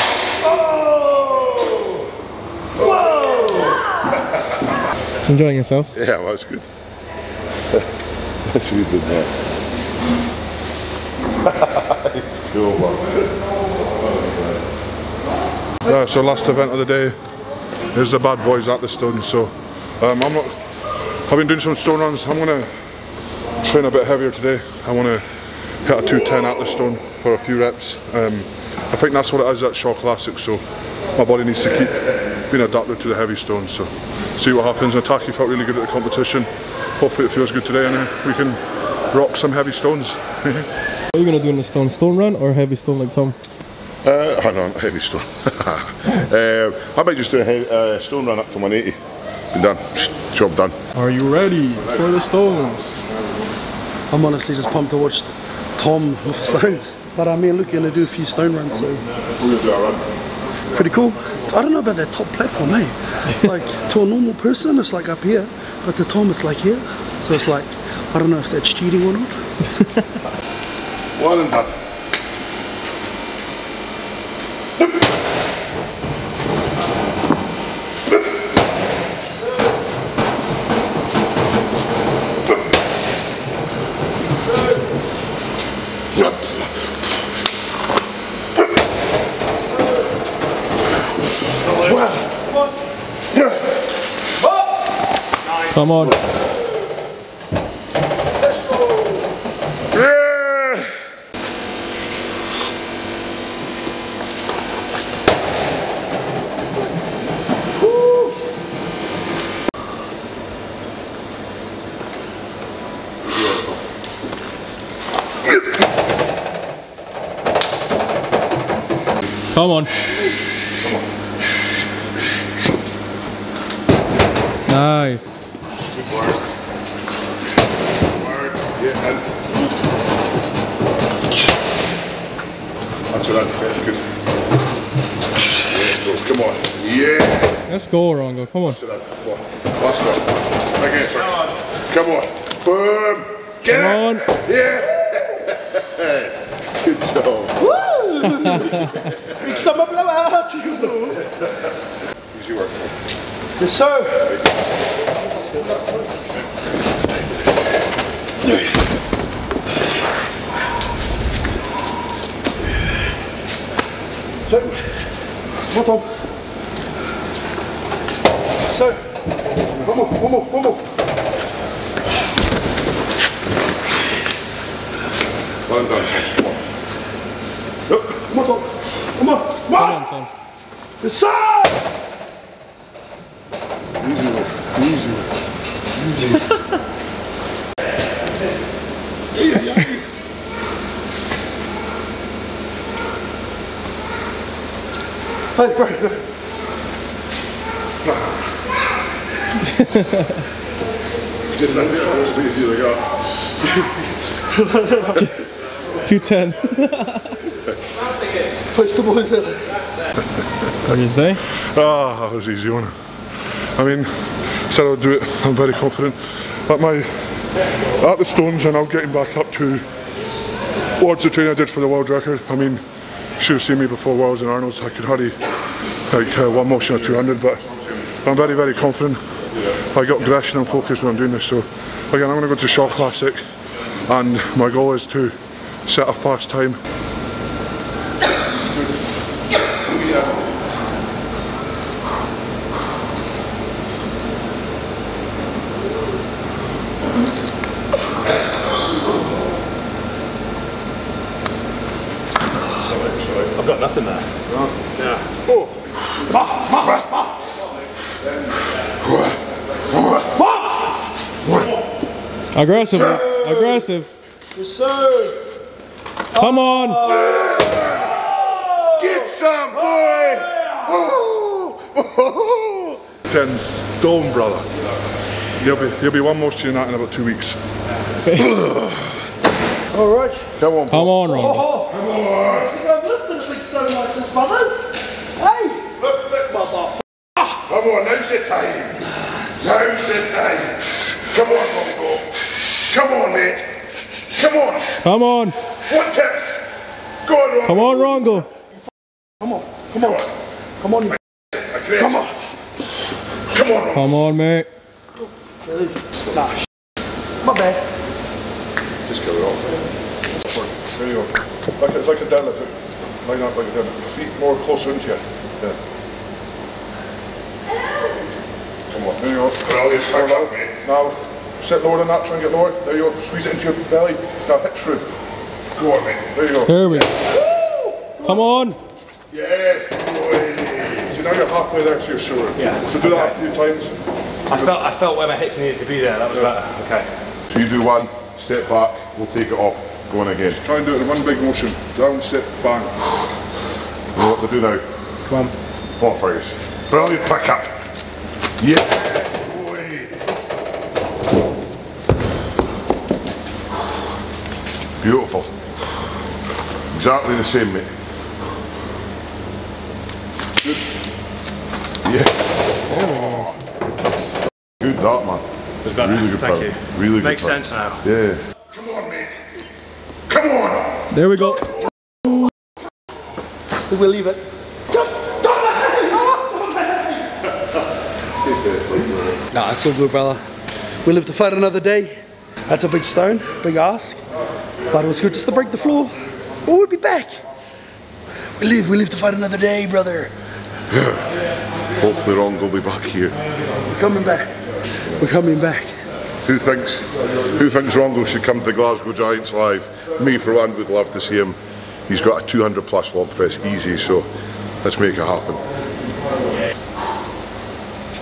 Enjoying yourself? Yeah, well, that's good. That's you did that. It's cool, man. So last event of the day is the bad boys at the stone. So um, I'm not. I've been doing some stone runs. I'm gonna train a bit heavier today. I want to hit a 210 at the stone for a few reps. Um, I think that's what it is at Shaw Classic. So my body needs to keep being adapted to the heavy stones. So see what happens. Nataki felt really good at the competition. Hopefully it feels good today and we can rock some heavy stones. What are you gonna do in the stone? Stone run or heavy stone like Tom? Uh, hang on, heavy stone. uh, I might just do a he- uh, stone run up to 180. Been done. Job done. Are you ready for the stones? I'm honestly just pumped to watch Tom with the stones. But I mean, look, you're gonna do a few stone runs, so We're going to do a run. pretty cool. I don't know about that top platform, eh? like to a normal person, it's like up here, but to Tom, it's like here. So it's like, I don't know if that's cheating or not. One and done. Come on. Yeah! Nice. Yeah, and that's what that's good. Yeah, so come on. Yeah. Let's go, Rongo. Come on. So that, come on. Last one. Again, sir. Come on. Boom. Get Come it. on. Yeah. Good job. Summer blowout! Easy work. Yes, sir. So, come on, Tom. So, one more, one more, one more. Well done. Come on. Yep. Come on, Come on, come Come on. on, Tom. Yes, sir. Easy work. Easy work. Hey, bro. Just like that, as easy as I got. 210. Place the boys out. What did you say? Ah, that was easy one. I mean, said I would do it. I'm very confident. At my at the stones and now getting back up to towards the training I did for the world record. I mean, you should have seen me before Worlds and Arnold's. I could hardly like uh, one motion or 200, but I'm very very confident. I got aggression and focus when I'm doing this. So again, I'm going to go to Shaw Classic, and my goal is to set a fast time. I've got nothing there. Yeah. Aggressive. Aggressive. sir Come on. Get some, boy! Ten stone, brother. You'll be you'll be one more than that in about two weeks. All right. Come on, Come on, Ron. Oh, oh. I think I've lifted a big stone like this, brothers. Hey. Come on, now's the time. Now's the time. Come on, Mongo. Come on, mate. Come on. One test. Go on, Rongo. Come on, Rongo. Come on. Come on. Come on. Come on. Come on. Come on, mate. Nah, my bad. Just get it off. There you go. Like it's like a deadlift. Line up like a deadlift. Feet more closer into you. Yeah. Come on. There you go. Well, it's back up, mate. Now sit lower than that. Try and get lower. There you go. Squeeze it into your belly. Now hit through. Go on, mate. There you go. Here we go. Come on. Yes, boy. See now you're halfway there to your shoulder. Yeah, So do that okay. a few times. I felt I felt where my hips needed to be there. That was better. Okay. So you do one, step back, we'll take it off, go on again. Try and do it in one big motion. Down, sit, bang. You know what to do now? Come on. Come on, Fergus. Brilliant pick up. Yeah. Beautiful. Exactly the same, mate. Good. Yeah. Good that man. It was better. Really good Thank power. you. Really good Makes power. sense now. Yeah. Come on, mate. Come on. There we go. We'll leave it. Ah! Nah, it's all good, brother. We live to fight another day. That's a big stone, big ask. But it was good just to break the floor. But we'll be back. We live, we live to fight another day, brother. Hopefully Ron will be back here. We're coming back. We're coming back. Who thinks who thinks Rongo should come to the Glasgow Giants live? Me for one would love to see him. He's got a 200 plus log press easy, so let's make it happen.